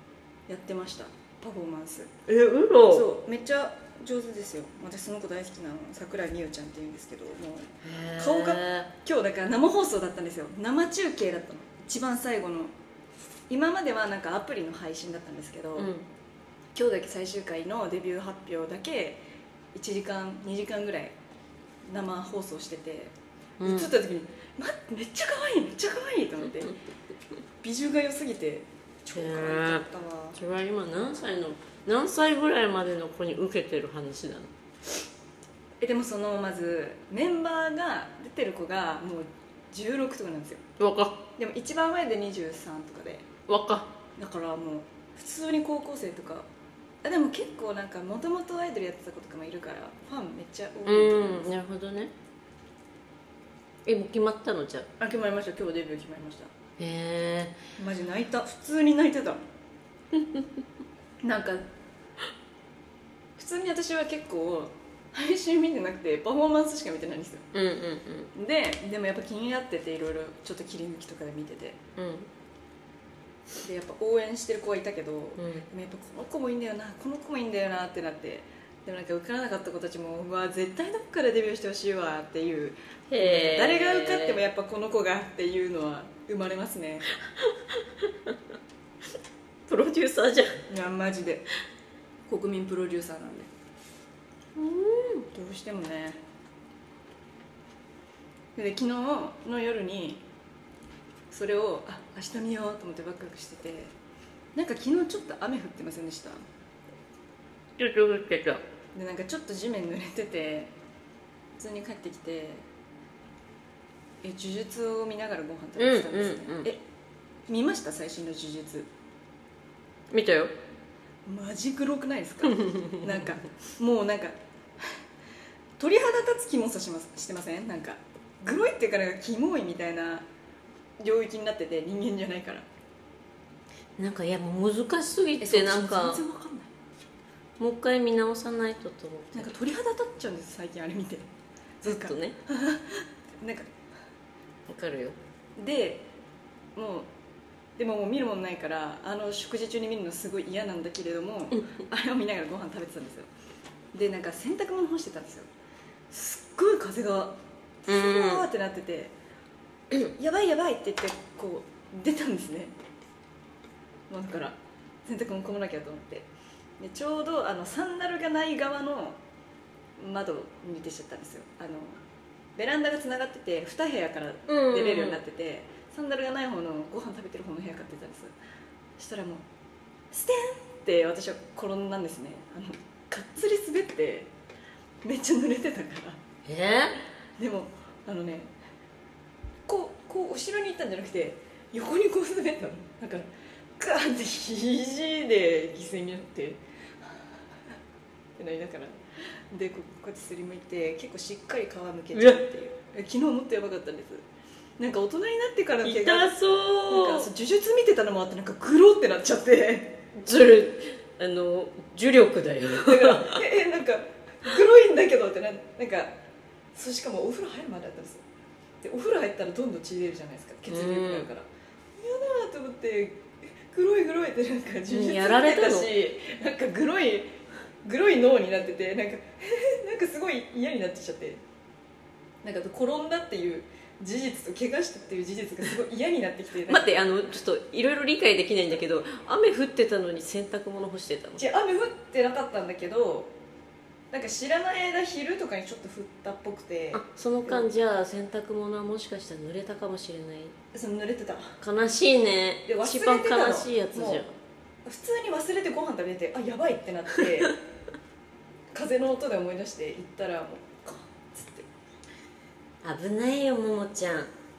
やってましたパフォーマンスえうろそうめっちゃ上手ですよ私その子大好きなの桜井美桜ちゃんって言うんですけどもう顔が今日だから生放送だったんですよ生中継だったの一番最後の今まではなんかアプリの配信だったんですけど、うん今日だけ最終回のデビュー発表だけ1時間2時間ぐらい生放送しててうん映った時に、待ってめっちゃ可愛いめっちゃ可愛いと思って美女が良すぎて超可愛かったわそれは今何歳の何歳ぐらいまでの子に受けてる話なのえでもそのまずメンバーが出てる子がもう16とかなんですよ若でも一番前で23とかで若だからもう普通に高校生とかあでも結構なんかもともとアイドルやってた子とかもいるからファンめっちゃ多いと思いますうんなるほどねえもう決まったのじゃああ決まりました今日デビュー決まりましたへえマジ泣いた普通に泣いてた なんか普通に私は結構配信見てなくてパフォーマンスしか見てないんですようんうんででもやっぱ気になってていろいろちょっと切り抜きとかで見ててうんうんでやっぱ応援してる子はいたけど、でうんもやっぱこの子もいいんだよなこの子もいいんだよなってなってでもなんか受からなかった子たちもうわ絶対どっからデビューしてほしいわっていうへえ誰が受かってもやっぱこの子がっていうのは生まれますねプロデューサーじゃんいやマジで国民プロデューサーなんでどうしてもねで昨日の夜にそれをあ明日見ようと思ってワクワクしててなんか昨日ちょっと雨降ってませんでしたちょっと受けたでなんかちょっと地面濡れてて普通に帰ってきてえ呪術を見ながらご飯食べてたんですね、うんうんうんえ見ました最新の呪術見たよマジ黒くないです かなんかもうなんか鳥肌立つキモさしますしてませんなんかグロいっていうかなんかキモいみたいな領域になってて人間じゃないからなんかいやもう難しすぎえてなんか全然わかんないもう一回見直さないとと思なんか鳥肌立っちゃうんです最近あれ見てずっうとねなんかわかるよでもうでももう見るもんないからあの食事中に見るのすごい嫌なんだけれどもあれを見ながらご飯食べてたんですよでなんか洗濯物干してたんですよすっごい風がふわーってなってて「やばいやばい」って言ってこう出たんですねまあだから洗濯物こもなきゃと思ってでちょうどあのサンダルがない側の窓に出ちゃったんですよあのベランダがつながってて2部屋から出れるようになってて、サンダルがない方のご飯食べてる方の部屋買ってたんですそしたらもう「ステン!」って私は転んだんですねあのがっつり滑ってめっちゃ濡れてたからえでもあのねこうこう後ろに行ったんじゃなくて横にこう滑ったのなんかガーンって肘で犠牲になってってなりながらでこうこうやってすりむいて結構しっかり皮むけちゃうっていうえ昨日もっとやばかったんですなんか大人になってからの怪我痛そうなんかそう呪術見てたのもあってなんかグロってなっちゃってそれあの呪力だよ だからええなんかグロいんだけどってななんかそうしかもお風呂入るまでだったんですよでお風呂入ったらどんどん血出るじゃないですか血流があるから嫌だと思ってえグロいグロいってなんか充実やられたのしなんかグロいグロい脳になっててなんかなんかすごい嫌になってきちゃってなんか転んだっていう事実と怪我したっていう事実がすごい嫌になってきて待ってあのちょっといろいろ理解できないんだけど雨降ってたのに洗濯物干してたの違う雨降ってなかったんだけどなんか知らない間昼とかにちょっと降ったっぽくてあその間じゃあ洗濯物はもしかしたら濡れたかもしれないその濡れてた悲しいねで忘れて一た番の悲しいやつじゃんも普通に忘れてご飯食べてあやばいってなって 風の音で思い出して行ったらもうカッつって危ないよももちゃん